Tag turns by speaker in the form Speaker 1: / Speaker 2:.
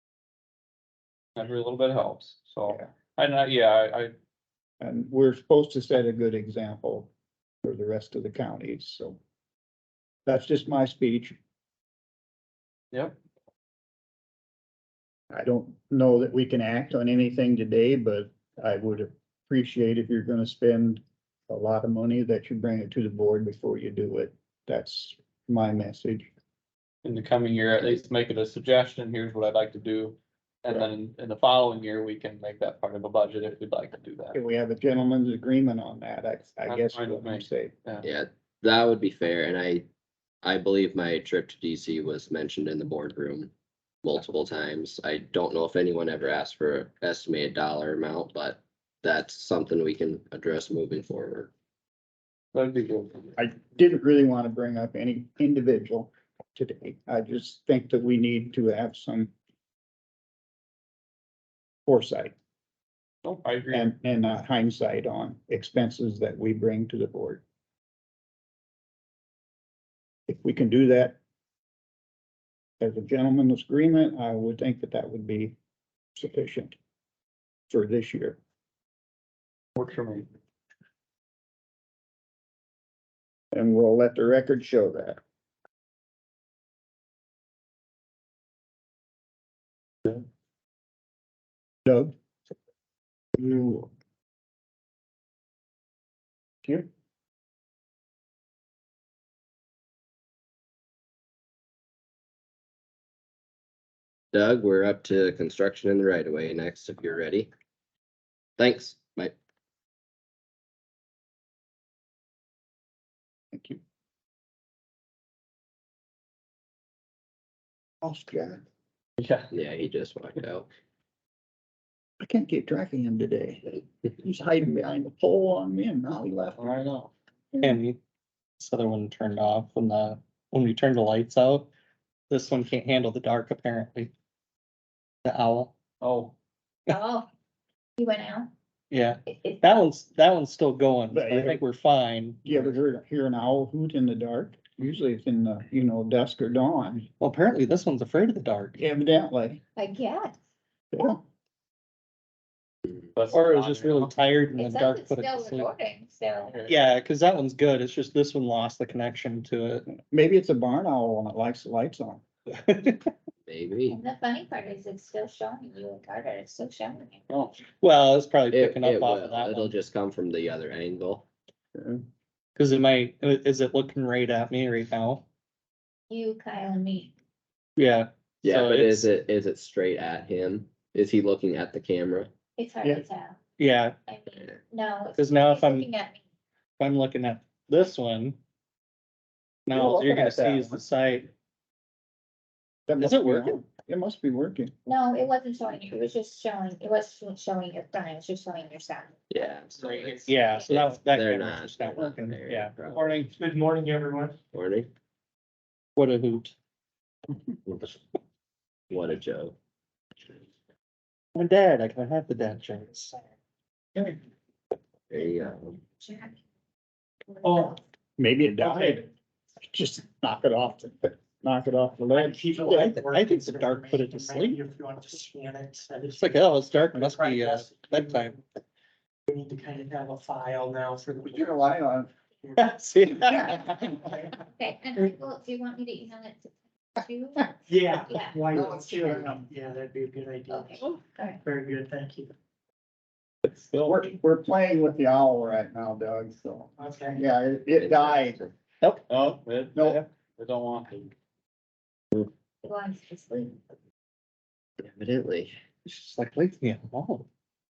Speaker 1: every little bit helps, so,
Speaker 2: Yeah.
Speaker 1: and I, yeah, I, I,
Speaker 2: And we're supposed to set a good example for the rest of the counties, so. That's just my speech.
Speaker 1: Yep.
Speaker 2: I don't know that we can act on anything today, but I would appreciate if you're gonna spend a lot of money that you bring it to the board before you do it. That's my message.
Speaker 1: in the coming year, at least make it a suggestion, here's what I'd like to do. And then in the following year, we can make that part of a budget if we'd like to do that.
Speaker 2: Can we have a gentleman's agreement on that? I, I
Speaker 1: That's
Speaker 2: guess
Speaker 1: fine
Speaker 2: what
Speaker 1: with
Speaker 2: I'm
Speaker 1: me.
Speaker 2: saying.
Speaker 3: Yeah, that would be fair, and I, I believe my trip to DC was mentioned in the boardroom multiple times. I don't know if anyone ever asked for an estimated dollar amount, but that's something we can address moving forward.
Speaker 1: That'd be good.
Speaker 2: I didn't really want to bring up any individual today. I just think that we need to have some foresight
Speaker 1: Nope, I agree.
Speaker 2: and, and not hindsight on expenses that we bring to the board. If we can do that as a gentleman's agreement, I would think that that would be sufficient for this year.
Speaker 1: Works for me.
Speaker 2: And we'll let the record show that. Doug? You. Here?
Speaker 3: Doug, we're up to construction in the right of way next, if you're ready. Thanks, Mike.
Speaker 2: Thank you. Lost Jack.
Speaker 1: Yeah.
Speaker 3: Yeah, he just walked out.
Speaker 2: I can't get track of him today. He's hiding behind a pole on me and now he left.
Speaker 1: I know.
Speaker 4: And we, this other one turned off when the, when we turned the lights out. This one can't handle the dark apparently. The owl,
Speaker 1: Oh,
Speaker 5: Oh, he went out.
Speaker 4: yeah,
Speaker 5: It- it-
Speaker 4: that one's, that one's still going, so
Speaker 2: But
Speaker 4: I
Speaker 2: yeah.
Speaker 4: think we're fine.
Speaker 2: You ever heard, hear an owl hoot in the dark? Usually it's in the, you know, dusk or dawn,
Speaker 4: Well, apparently this one's afraid of the dark,
Speaker 2: evidently.
Speaker 5: I guess.
Speaker 2: Yeah.
Speaker 1: that's
Speaker 4: or it was
Speaker 1: not
Speaker 4: just
Speaker 1: here.
Speaker 4: really tired and
Speaker 5: It
Speaker 4: then
Speaker 5: says
Speaker 4: dark
Speaker 5: it's
Speaker 4: put it to
Speaker 5: still
Speaker 4: sleep.
Speaker 5: recording, so.
Speaker 1: Okay.
Speaker 4: Yeah, cause that one's good, it's just this one lost the connection to
Speaker 2: Maybe it's a barn owl and it likes the lights on.
Speaker 4: it.
Speaker 3: Maybe.
Speaker 5: And the funny part is it's still showing you and Carter, it's still showing you.
Speaker 1: Oh,
Speaker 4: Well, it's probably
Speaker 3: It,
Speaker 4: picking up
Speaker 3: it
Speaker 4: off of
Speaker 3: will,
Speaker 4: that
Speaker 3: it'll
Speaker 4: one,
Speaker 3: just come from the other angle.
Speaker 4: cause it might, is it looking right at me right now?
Speaker 5: You, Kyle and me.
Speaker 4: Yeah,
Speaker 3: Yeah,
Speaker 4: So
Speaker 3: but is
Speaker 4: it's-
Speaker 3: it, is it straight at him? Is he looking at the camera?
Speaker 5: It's hard
Speaker 2: Yeah.
Speaker 5: to tell.
Speaker 4: yeah,
Speaker 5: I mean, no. it's-
Speaker 4: Cause now if
Speaker 5: he's
Speaker 4: I'm-
Speaker 5: Looking at me.
Speaker 4: if I'm looking at this one.
Speaker 2: You're
Speaker 4: Now, all you're
Speaker 2: looking
Speaker 4: gonna
Speaker 2: at that
Speaker 4: see is
Speaker 2: one.
Speaker 4: the site,
Speaker 2: That
Speaker 4: Is
Speaker 2: must
Speaker 4: it
Speaker 2: be
Speaker 4: working?
Speaker 2: on. It must be working.
Speaker 5: No, it wasn't showing you. It was just showing, it wasn't showing your front, it was just showing your sound.
Speaker 3: Yeah. so
Speaker 1: Right
Speaker 3: it's-
Speaker 4: yeah, so that's, that
Speaker 3: They're
Speaker 4: camera's
Speaker 3: not-
Speaker 4: just not
Speaker 3: they're not
Speaker 4: working,
Speaker 3: there,
Speaker 4: yeah.
Speaker 3: probably.
Speaker 4: Morning,
Speaker 6: Good morning, everyone.
Speaker 3: Morning.
Speaker 4: what a hoot.
Speaker 3: What a joke.
Speaker 4: My dad, I can have the dad jokes.
Speaker 3: There you go.
Speaker 5: Jack.
Speaker 6: Oh.
Speaker 2: Maybe it
Speaker 6: Okay.
Speaker 2: Just knock it off, the- knock it off the
Speaker 6: Let
Speaker 2: ledge.
Speaker 6: people like
Speaker 4: I think the dark put it to
Speaker 6: information,
Speaker 4: sleep.
Speaker 6: If you want to scan it. and
Speaker 4: It's like, oh, it's dark, must be uh,
Speaker 6: Yes.
Speaker 4: bedtime.
Speaker 6: We need to kind of have a file now for
Speaker 2: We can rely on,
Speaker 6: the.
Speaker 4: See?
Speaker 5: Okay, and well, do you want me to email it to you?
Speaker 6: Yeah.
Speaker 5: Yeah. Oh,
Speaker 6: Why,
Speaker 2: No, let's do that.
Speaker 6: yeah, that'd be a good idea.
Speaker 5: Okay, Oh, all right.
Speaker 6: Very good, thank you.
Speaker 2: we're, we're playing with the owl right now, Doug, so.
Speaker 6: Okay.
Speaker 2: Yeah, it, it died.
Speaker 1: oh, it,
Speaker 2: No.
Speaker 1: I don't want to.
Speaker 5: He wants to sleep.
Speaker 3: Evidently.
Speaker 4: It's just like, leave me Oh. alone.